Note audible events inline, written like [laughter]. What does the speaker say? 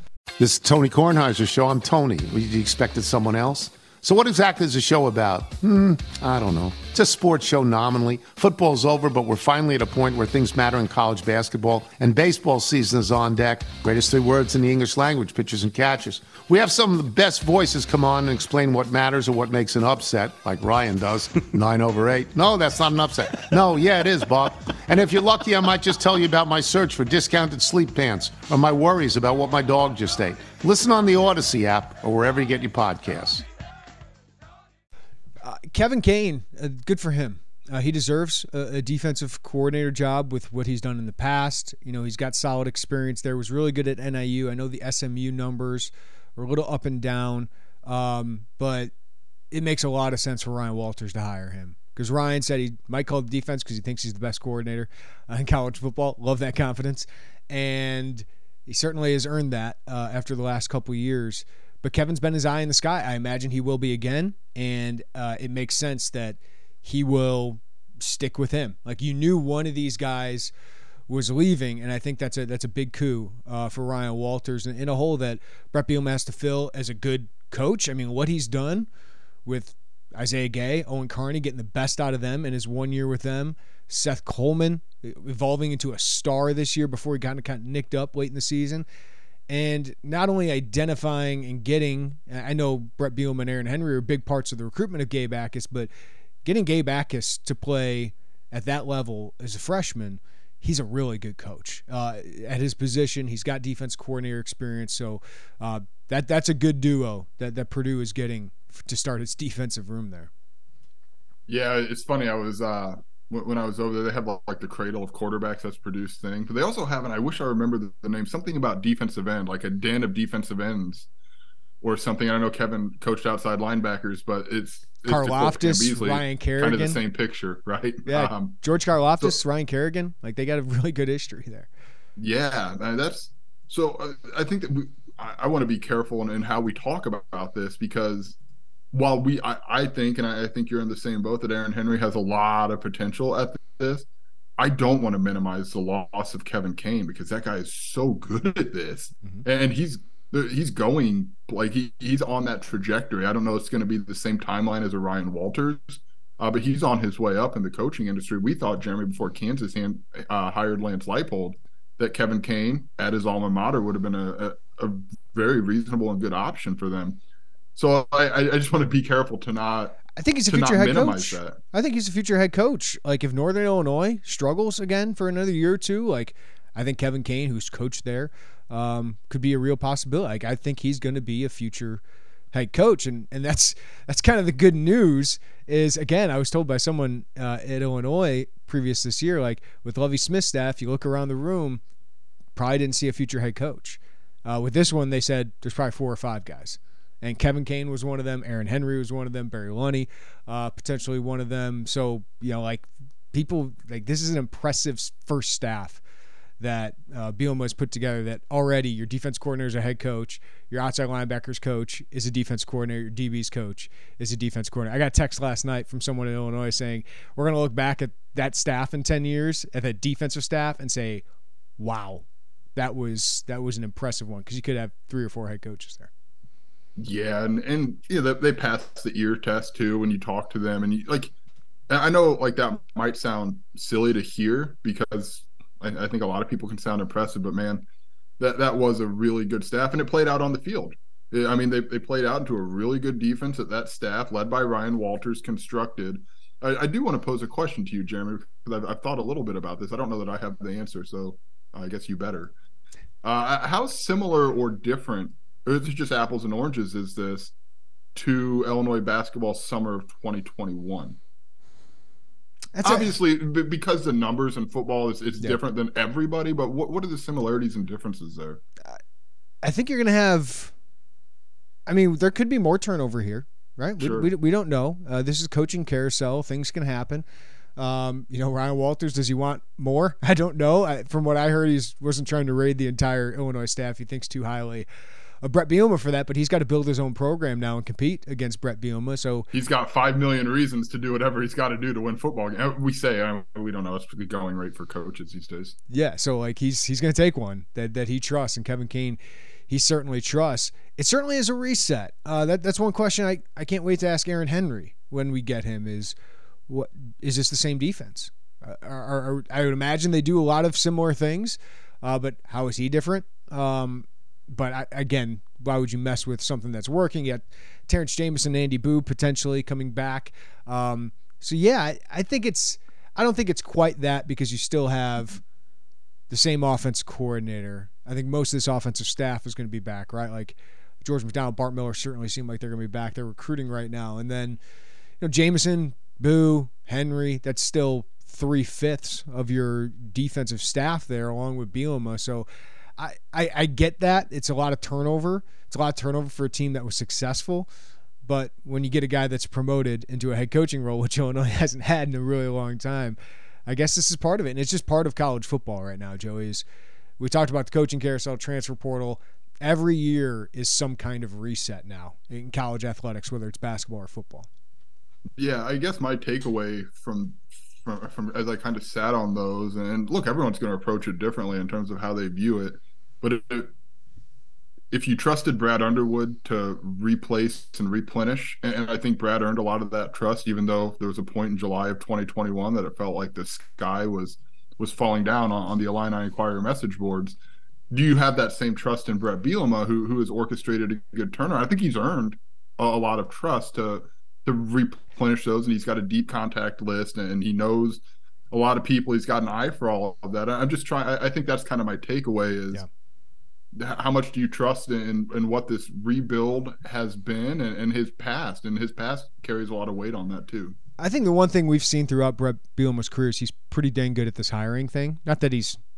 This is Tony Kornheiser show. I'm Tony. You expected someone else? So, what exactly is the show about? Hmm, I don't know. It's a sports show nominally. Football's over, but we're finally at a point where things matter in college basketball, and baseball season is on deck. Greatest three words in the English language pitchers and catchers. We have some of the best voices come on and explain what matters or what makes an upset, like Ryan does. [laughs] Nine over eight. No, that's not an upset. No, yeah, it is, Bob. And if you're lucky, I might just tell you about my search for discounted sleep pants or my worries about what my dog just ate. Listen on the Audacy app or wherever you get your podcasts. Uh, Kevin Kane, uh, good for him. Uh, he deserves a, a, defensive coordinator job with what he's done in the past. You know, he's got solid experience there. Was really good at NIU. I know the SMU numbers are a little up and down, um, but it makes a lot of sense for Ryan Walters to hire him because Ryan said he might call the defense because he thinks he's the best coordinator in college football. Love that confidence, and he certainly has earned that uh, after the last couple years. But Kevin's been his eye in the sky. I imagine he will be again, and uh, it makes sense that he will stick with him. Like you knew one of these guys was leaving, and I think that's a that's a big coup uh, for Ryan Walters in, in a hole that Bret Bielema has to fill as a good coach. I mean, what he's done with Isaiah Gay, Owen Carney getting the best out of them in his one year with them, Seth Coleman evolving into a star this year before he kind of nicked up late in the season and not only identifying and getting, I know Bret Bielema and Aaron Henry are big parts of the recruitment of Gabe Jacas, but getting Gabe Jacas to play at that level as a freshman, he's a really good coach uh, at his position. He's got defense coordinator experience, so uh, that that's a good duo that that Purdue is getting to start its [laughs] defensive room there. Yeah, it's funny. I was uh, when, when I was over there. They have like the cradle of quarterbacks that's produced thing, but they also have, and I wish I remember the, the name, something about defensive end, like a den of defensive ends or something. I don't know. Kevin coached outside linebackers, but it's, it's Karlaftis, Ryan Kerrigan, kind of the same picture, [laughs] right? Yeah, um, George Karlaftis, so, Ryan Kerrigan, like they got a really good history there. Yeah, that's so. Uh, I think that we, I, I want to be careful in, in, how we talk about, about this because while we, I, I think, and I, I, think you're in the same boat that Aaron Henry has a lot of potential at this. I don't want to minimize the loss of Kevin Kane because that guy is so good at this, mm-hmm. and he's he's going like he, he's on that trajectory. I don't know it's going to be the same timeline as Ryan Walters, uh, but he's on his way up in the coaching industry. We thought Jeremy before Kansas hand, uh, hired Lance Leipold that Kevin Kane at his alma mater would have been a, a, a very reasonable and good option for them. So I, I just want to be careful to not. I think he's a future head coach. That. I think he's a future head coach. Like if Northern Illinois struggles again for another year or two, like I think Kevin Kane, who's coached there, um, could be a real possibility. Like I think he's going to be a future head coach, and and that's that's kind of the good news. Is again, I was told by someone uh, at Illinois previous this year, like with Lovie Smith's staff, you look around the room, probably didn't see a future head coach. Uh, with this one, they said there's probably four or five guys. And Kevin Kane was one of them. Aaron Henry was one of them. Barry Lunney, uh, potentially one of them. So, you know, like people, like this is an impressive first staff that uh, Bielema has put together. That already your defense coordinator is a head coach, your outside linebackers coach is a defense coordinator, your DB's coach is a defense coordinator. I got a text last night from someone in Illinois saying we're going to look back at that staff in ten years, at that defensive staff, and say, "Wow, that was that was an impressive one," because you could have three or four head coaches there. Yeah, and and yeah, they, they pass the ear test too when you talk to them, and you like. I know like that might sound silly to hear because I, I, think a lot of people can sound impressive, but man, that that was a really good staff, and it played out on the field. I mean, they, they played out into a really good defense that that staff, led by Ryan Walters, constructed. I, I do want to pose a question to you, Jeremy, because I've, I've, thought a little bit about this. I don't know that I have the answer, so I guess you better. Uh, how similar or different, or is it just apples and oranges, is this to Illinois basketball summer of 2021? That's Obviously, a, because the numbers in football is it's yeah. different than everybody, but what what are the similarities and differences there? I think you're going to have. I mean, there could be more turnover here, right? Sure. We, we, we don't know. Uh, this is coaching carousel. Things can happen. Um, you know, Ryan Walters, does he want more? [laughs] I don't know. I, from what I heard, he wasn't trying to raid the entire Illinois staff. He thinks too highly a Bret Bielema for that, but he's got to build his own program now and compete against Bret Bielema. So he's got five million reasons to do whatever he's got to do to win football. Uh, we say uh, we don't know. It's the going rate for coaches these days. Yeah, so like he's he's going to take one that that he trusts, and Kevin Kane, he certainly trusts. It certainly is a reset. Uh, that that's one question I I can't wait to ask Aaron Henry when we get him. Is what is this the same defense? Uh, are, are, I would imagine they do a lot of similar things, uh, but how is he different? Um, but I, again, why would you mess with something that's working? Yet Terrence Jamison, Andy Buh potentially coming back. Um, so yeah, I, I, think it's. I don't think it's quite that because you still have the same offense coordinator. I think most of this offensive staff is going to be back, right? Like George McDonald, Bart Miller certainly seem like they're going to be back. They're recruiting right now, and then you know Jamison, Buh, Henry. That's still three fifths of your defensive staff there, along with Bielema. So I, I, I get that. It's a lot of turnover. It's a lot of turnover for a team that was successful. But when you get a guy that's promoted into a head coaching role, [laughs] which Illinois hasn't had in a really long time, I guess this is part of it. And it's just part of college football right now, Joey. Is we talked about the coaching carousel, transfer portal. Every year is some kind of reset now in college athletics, whether it's basketball or football. Yeah, I guess my takeaway from from, from as I kind of sat on those, and look, everyone's going to approach it differently in terms of how they view it. But if you trusted Brad Underwood to replace and replenish, and I think Brad earned a lot of that trust, even though there was a point in July of 2021 that it felt like the sky was was falling down on, on the Illini Inquirer message boards. Do you have that same trust in Bret Bielema, who who has orchestrated a good turnaround? I think he's earned a, a lot of trust to to replenish those, and he's got a deep contact list, and he knows a lot of people. He's got an eye for all of that. I'm just trying. I think that's kind of my takeaway is. Yeah how much do you trust in, in what this rebuild has been and, and his past? And his past carries a lot of weight on that too. I think the one thing we've seen throughout Bret Bielema's career is he's pretty dang good at this hiring thing. Not that he's